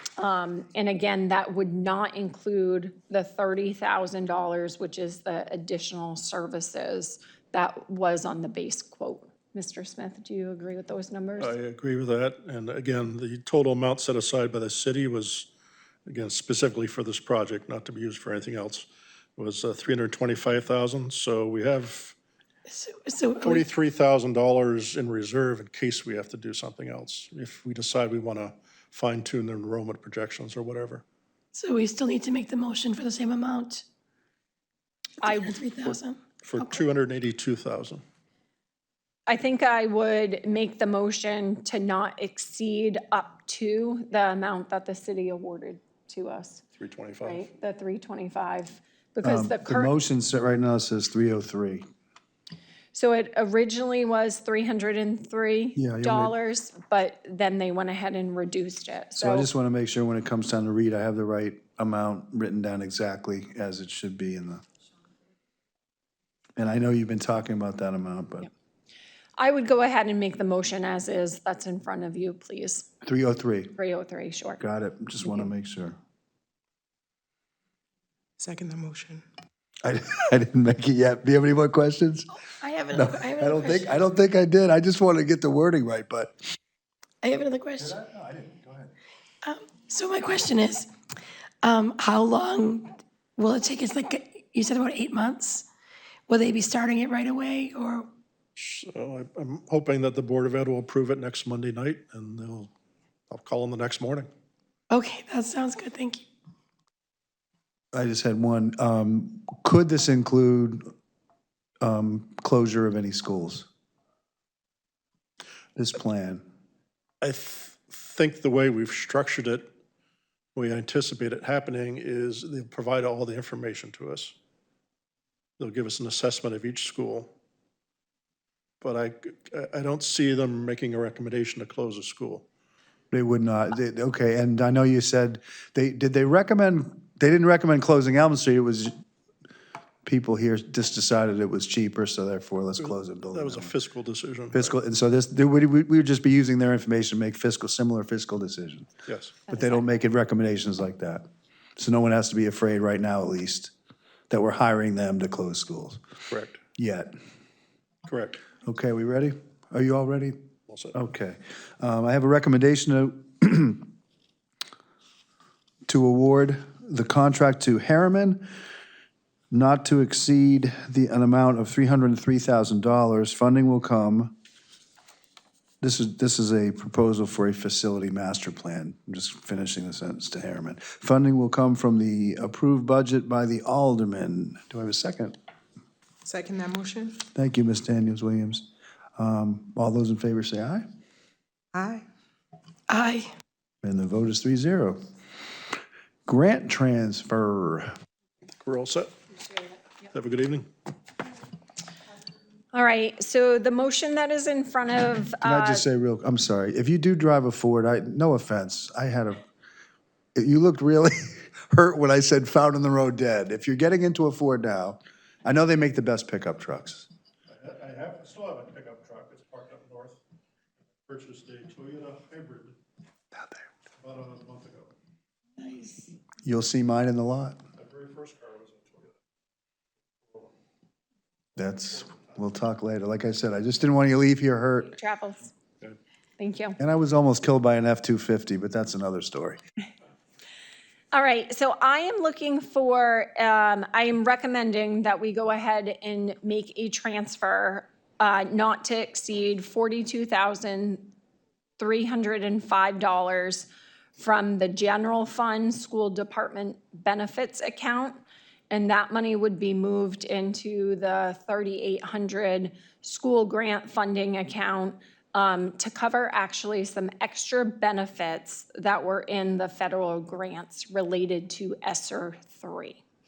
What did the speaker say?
Um, and again, that would not include the thirty thousand dollars, which is the additional services that was on the base quote. Mr. Smith, do you agree with those numbers? I agree with that. And again, the total amount set aside by the city was, again, specifically for this project, not to be used for anything else, was uh, three hundred twenty-five thousand. So we have So forty-three thousand dollars in reserve in case we have to do something else, if we decide we want to fine tune the enrollment projections or whatever. So we still need to make the motion for the same amount, I three thousand. For two hundred and eighty-two thousand. I think I would make the motion to not exceed up to the amount that the city awarded to us, Three twenty-five. right? The 325, because the The current, motion set right now says 303. so it originally was Yeah, you'll need- $303, but then they went ahead and reduced it. So I So just want to make sure when it comes time to read, I have the right amount written down exactly as it should be in the. And I know you've been talking about that amount, but I would go ahead and make the motion as is, that's in front of you, please. 303, 303, sure. got it, just want to make sure. Second the motion. I, I didn't make it yet. Do you have any more questions? I have No, another, I have I another don't think, question. I don't think I did. I just wanted to get the wording right, but. I have another question. Um, I didn't, go ahead. So my question is, um, how long will it take? It's like, you said about eight months? Will they be starting it right away or, So I- I'm hoping that the Board of Ed will approve it next Monday night, and they'll, I'll call them the next morning. okay, that sounds good, thank you. I just had one. Um, Could this include um, closure of any schools? This plan? I th- think the way we've structured it, we anticipate it happening, is they'll provide all the information to us. They'll give us an assessment of each school. But I, I- I don't see them making a recommendation to close a school. They would not, they- okay, and I know you said, they, did they recommend, they didn't recommend closing Elm Street, it was, people here just decided it was cheaper, so therefore let's close it. That was a fiscal decision. Fiscal, and so this, they would- we we would just be using their information to make fiscal, similar fiscal decisions. Yes. But they don't make it recommendations like that. So no one has to be afraid right now, at least, that we're hiring them to close schools Correct. yet. Correct. Okay, we ready? Are you all ready? All set. Okay. Um, I have a recommendation to, to award the contract to Harriman not to exceed the, an amount of $303,000. Funding will come. This is, this is a proposal for a facility master plan. I'm just finishing the sentence to Harriman. Funding will come from the approved budget by the alderman. Do I have a second? Second that motion. Thank you, Ms. Daniels Williams. Um, All those in favor say aye. Aye. Aye, And the vote is 3-0. Grant transfer. We're all set. Have a good evening. All right, so the motion that is in front of, Can I uh, just say real, I'm sorry, if you do drive a Ford, I, no offense, I had a, you looked really hurt when I said found on the road dead. If you're getting into a Ford now, I know they make the best pickup trucks. I have, still have a pickup truck that's parked up north. Purchased a Toyota hybrid Out there. about a month ago. You'll see mine in the lot. My very first car was a Toyota. That's, we'll talk later. Like I said, I just didn't want you to leave here hurt. travels. Thank you. And I was almost killed by an F-250, but that's another story. All right, so I am looking for, um, I am recommending that we go ahead and make a transfer uh, not to exceed $42,305 from the general fund school department benefits account. And that money would be moved into the 3,800 school grant funding account um, to cover actually some extra benefits that were in the federal grants related to ESSER three.